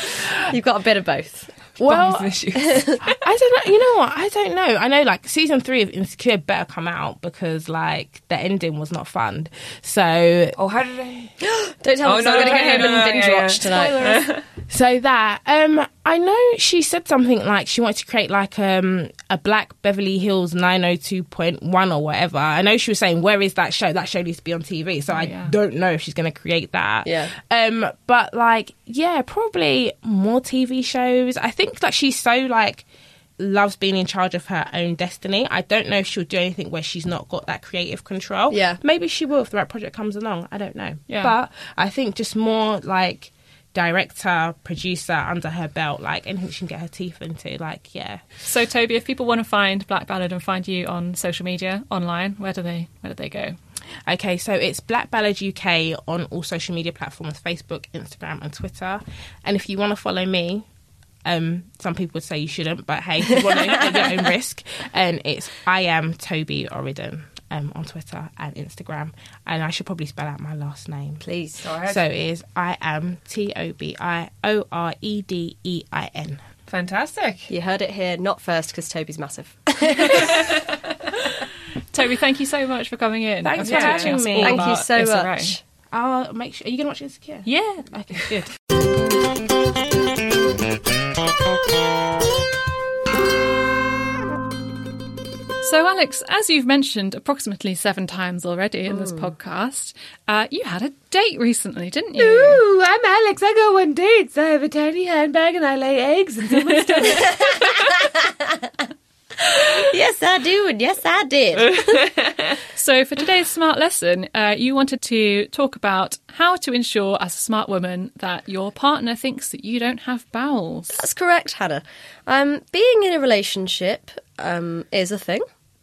you've got a bit of both. Well, Bums and issues. I don't know. You know what? I don't know. I know like season three of Insecure better come out because like the ending was not fun. So oh, how did I? Don't tell me Oh, because I'm no, going to no, go home no, no, and binge yeah, yeah. watch tonight. so that um I know she said something like she wanted to create like um a black Beverly Hills 902.1 or whatever. I know she was saying where is that show? That show needs to be on TV. So I don't know if she's going to create that. Oh, Yeah. Um but like yeah, probably more TV shows. I think that she's so like loves being in charge of her own destiny. I don't know if she'll do anything where she's not got that creative control. Yeah. Maybe she will if the right project comes along. I don't know. Yeah. But I think just more like director, producer under her belt, like anything she can get her teeth into. Like, yeah. So, Toby, if people want to find Black Ballad and find you on social media, online, where do they where do they go? Okay, so it's Black Ballad UK on all social media platforms Facebook, Instagram, and Twitter. And if you want to follow me, um, some people would say you shouldn't, but hey, you want to at your own risk. And it's I am Toby Orridon um, on Twitter and Instagram. And I should probably spell out my last name. Please. So it is I am T O B I O R E D E I N. Fantastic. You heard it here, not first because Toby's massive. Toby, thank you so much for coming in. Thanks and for teaching having us me. all Thank you about so Issa Rae. much. I'll make sure. Are you going to watch Insecure? Yeah. Okay, good. So, Alex, as you've mentioned approximately seven times already in Hmm. this podcast, uh, you had a date recently, didn't you? Ooh, I'm Alex. I go on dates. I have a tiny handbag and I lay eggs. yes, I do, and yes, I did. So, for today's smart lesson, uh, you wanted to talk about how to ensure, as a smart woman, that your partner thinks that you don't have bowels. That's correct, Hannah. Um, being in a relationship um, is a thing.